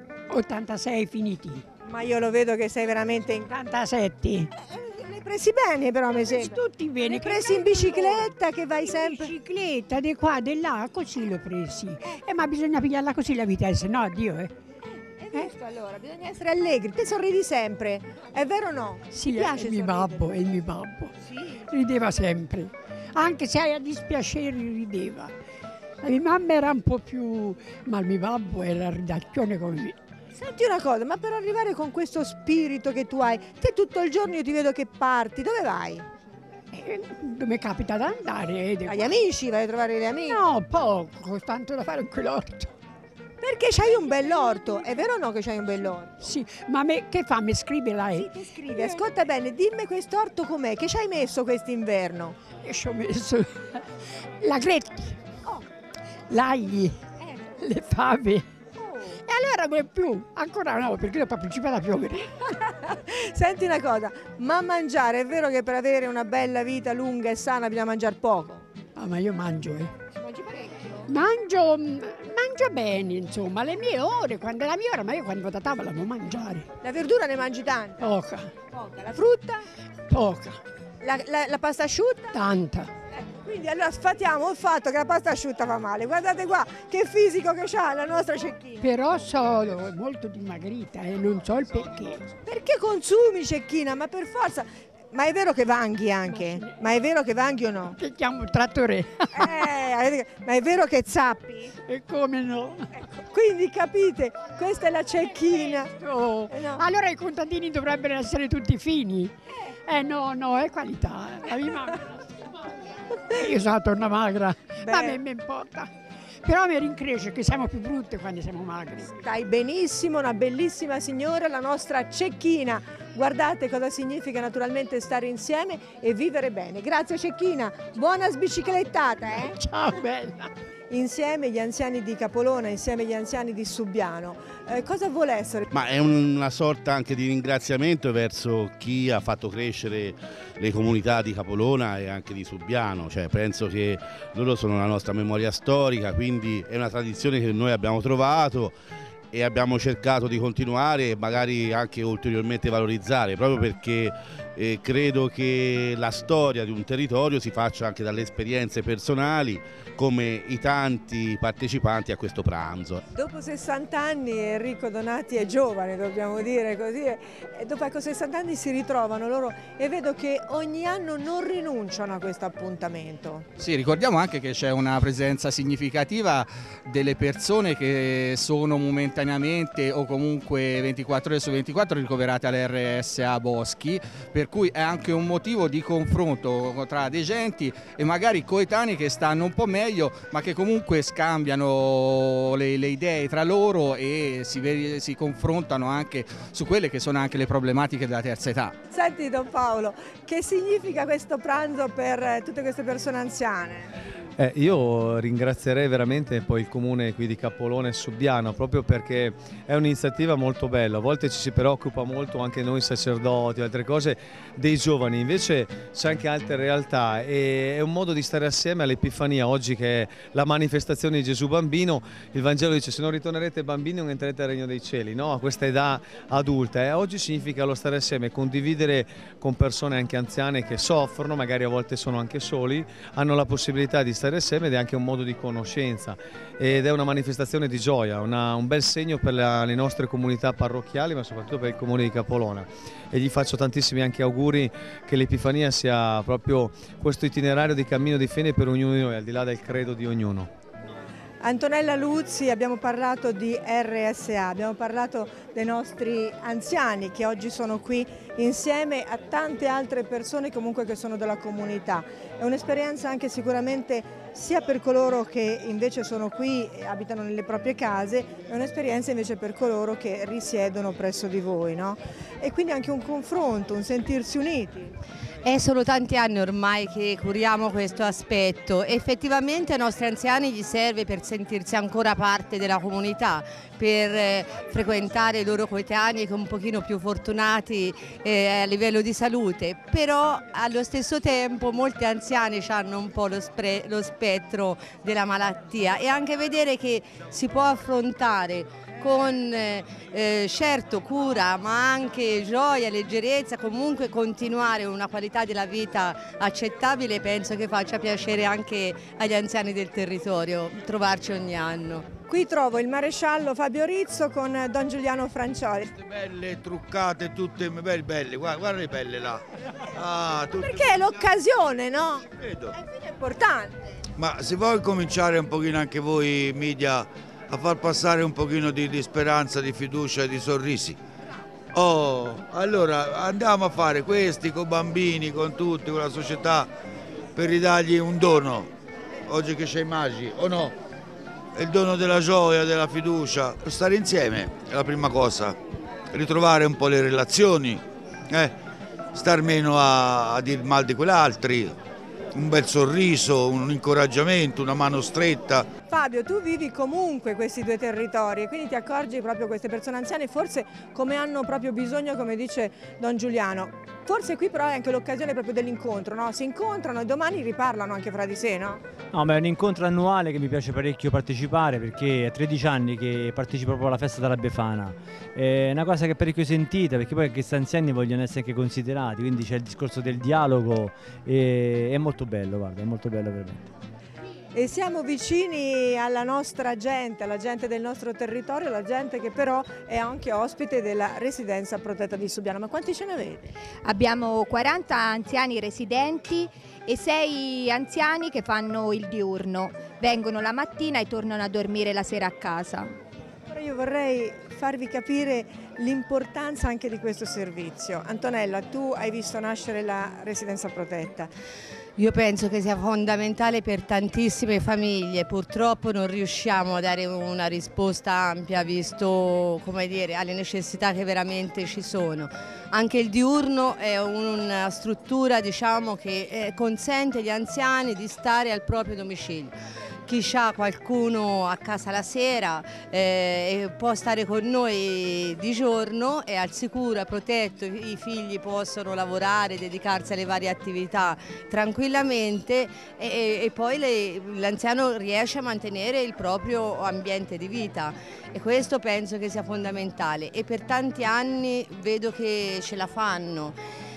86 finiti. Ma io lo vedo che sei veramente in... 87. Eh, presi bene però mi sembra. Tutti bene. Li presi in bicicletta che vai In sempre... bicicletta, di qua, di là, così l'ho presi. Eh, ma bisogna pigliarla così la vita, se no, Dio, eh. Giusto allora, bisogna essere allegri, te sorridi sempre, è vero o no? Sì, Ti piace è il mio babbo, è il mio babbo. Sì. Rideva sempre. Anche se a dispiacere rideva. La mia mamma era un po' più... ma il mio babbo era ridacchione come me. Senti una cosa, ma per arrivare con questo spirito che tu hai, te tutto il giorno io ti vedo che parti, dove vai? Eh, mi capita di andare. eh, Agli amici, vai a trovare gli amici? No, poco, tanto da fare in quell'orto. Perché c'hai un bell'orto, è vero o no che c'hai un bell'orto? Sì, ma me, che fa? Mi scrive lei? Sì, ti scrivi, ascolta bene, dimmi quest'orto com'è, che ci hai messo quest'inverno? E ci ho messo la gretti, Oh, l'agli, ecco. le fave. E allora non è più, ancora no, perché dopo principiato a piovere. Senti una cosa, ma mangiare, è vero che per avere una bella vita lunga e sana bisogna mangiare poco? Ah, ma io mangio, eh. Mangi parecchio? Mangio, mm, mangio bene, insomma, le mie ore, quando è la mia ora, ma io quando vado a tavola non mangiare. La verdura ne mangi tanta? Poca, Poca. La frutta? poca, La, la- la pasta asciutta? tanta. Ecco, Quindi allora sfatiamo il fatto che la pasta asciutta fa male. Guardate qua che fisico che ha la nostra cecchina. Però sono molto dimagrita e non so il perché. Perché consumi cecchina? Ma per forza. Ma è vero che vanghi anche? Ma è vero che vanghi o no? Che chiamo il trattore. Eh, ma è vero che zappi? e come no? Quindi capite, questa è la cecchina. Eh, no. Allora i contadini dovrebbero essere tutti fini. Eh no, no, è qualità. La mia mamma. Io sono torna magra, ma a Beh. me mi importa. Però mi rincresce che siamo più brutte quando siamo magri. Stai benissimo, una bellissima signora, la nostra cecchina. Guardate cosa significa naturalmente stare insieme e vivere bene. Grazie cecchina, buona sbiciclettata, eh? Ciao bella. Insieme gli anziani di Capolona, insieme gli anziani di Subiano. Eh, cosa vuole essere? Ma è una sorta anche di ringraziamento verso chi ha fatto crescere le comunità di Capolona e anche di Subiano, cioè, penso che loro sono la nostra memoria storica, quindi è una tradizione che noi abbiamo trovato e abbiamo cercato di continuare e magari anche ulteriormente valorizzare, proprio perché eh, credo che la storia di un territorio si faccia anche dalle esperienze personali come i tanti partecipanti a questo pranzo. Dopo 60 anni Enrico Donati è giovane, dobbiamo dire così, e dopo ecco, 60 anni si ritrovano loro e vedo che ogni anno non rinunciano a questo appuntamento. Sì, ricordiamo anche che c'è una presenza significativa delle persone che sono momentaneamente o comunque 24 ore su 24 ricoverate all'RSA Boschi, per cui è anche un motivo di confronto tra dei genti e magari coetanei che stanno un po' meglio, ma che comunque scambiano le, le idee tra loro e si, si confrontano anche su quelle che sono anche le problematiche della terza età. Senti Don Paolo, che significa questo pranzo per tutte queste persone anziane? Eh, io ringrazierei veramente poi il comune qui di Capolone e Subiano proprio perché è un'iniziativa molto bella, a volte ci si preoccupa molto anche noi sacerdoti, altre cose dei giovani, invece c'è anche altre realtà e è un modo di stare assieme all'Epifania oggi che è la manifestazione di Gesù bambino, il Vangelo dice se non ritornerete bambini non entrerete al regno dei cieli, no? a questa età adulta. E oggi significa lo stare assieme, condividere con persone anche anziane che soffrono, magari a volte sono anche soli, hanno la possibilità di stare assieme ed è anche un modo di conoscenza ed è una manifestazione di gioia, una- un bel segno per la- le nostre comunità parrocchiali ma soprattutto per il comune di Capolona e gli faccio tantissimi anche auguri che l'Epifania sia proprio questo itinerario di cammino di fede per ognuno di noi al di là del credo di ognuno. Antonella Luzzi, abbiamo parlato di RSA, abbiamo parlato dei nostri anziani che oggi sono qui insieme a tante altre persone comunque che sono della comunità. È un'esperienza anche sicuramente sia per coloro che invece sono qui e abitano nelle proprie case, è un'esperienza invece per coloro che risiedono presso di voi. No? E quindi anche un confronto, un sentirsi uniti. È solo tanti anni ormai che curiamo questo aspetto. Effettivamente ai nostri anziani gli serve per sentirsi ancora parte della comunità, per eh, frequentare i loro coetanei che un pochino più fortunati eh, a livello di salute, però allo stesso tempo molti anziani hanno un po' lo, lo spettro della malattia e anche vedere che si può affrontare con eh, certo cura ma anche gioia, leggerezza, comunque continuare una qualità della vita accettabile penso che faccia piacere anche agli anziani del territorio trovarci ogni anno. Qui trovo il maresciallo Fabio Rizzo con Don Giuliano Francioli. Tutte belle, truccate, tutte belle, belle. Guarda, guarda le belle là. Ah, tutte... Perché è l'occasione, no? Vedo. È importante. Ma se vuoi cominciare un pochino anche voi media a far passare un pochino di, di speranza, di fiducia e di sorrisi. Oh, allora andiamo a fare questi con bambini, con tutti, con la società, per ridargli un dono, oggi che c'è magi, o no? il dono della gioia, della fiducia, stare insieme è la prima cosa, ritrovare un po' le relazioni, eh? star meno a, a dir mal di quell'altri, un bel sorriso, un incoraggiamento, una mano stretta. Fabio, tu vivi comunque questi due territori e quindi ti accorgi proprio queste persone anziane forse come hanno proprio bisogno, come dice Don Giuliano. Forse qui però è anche l'occasione proprio dell'incontro, no? Si incontrano e domani riparlano anche fra di sé, no? No, ma è un incontro annuale che mi piace parecchio partecipare perché è 13 anni che partecipo proprio alla festa della Befana. È una cosa che è parecchio sentita perché poi questi anziani vogliono essere anche considerati, quindi c'è il discorso del dialogo e è molto bello, guarda, è molto bello veramente e siamo vicini alla nostra gente, alla gente del nostro territorio, la gente che però è anche ospite della residenza protetta di Subiano. Ma quanti ce ne avete? Abbiamo 40 anziani residenti e 6 anziani che fanno il diurno. Vengono la mattina e tornano a dormire la sera a casa. Ora io vorrei farvi capire l'importanza anche di questo servizio. Antonella, tu hai visto nascere la residenza protetta. Io penso che sia fondamentale per tantissime famiglie, purtroppo non riusciamo a dare una risposta ampia visto dire, alle necessità che veramente ci sono. Anche il diurno è una struttura diciamo, che eh, consente agli anziani di stare al proprio domicilio chi ha qualcuno a casa la sera eh, può stare con noi di giorno, è al sicuro, è protetto, i figli possono lavorare, dedicarsi alle varie attività tranquillamente e, e poi l'anziano riesce a mantenere il proprio ambiente di vita. E questo penso che sia fondamentale. E per tanti anni vedo che ce la fanno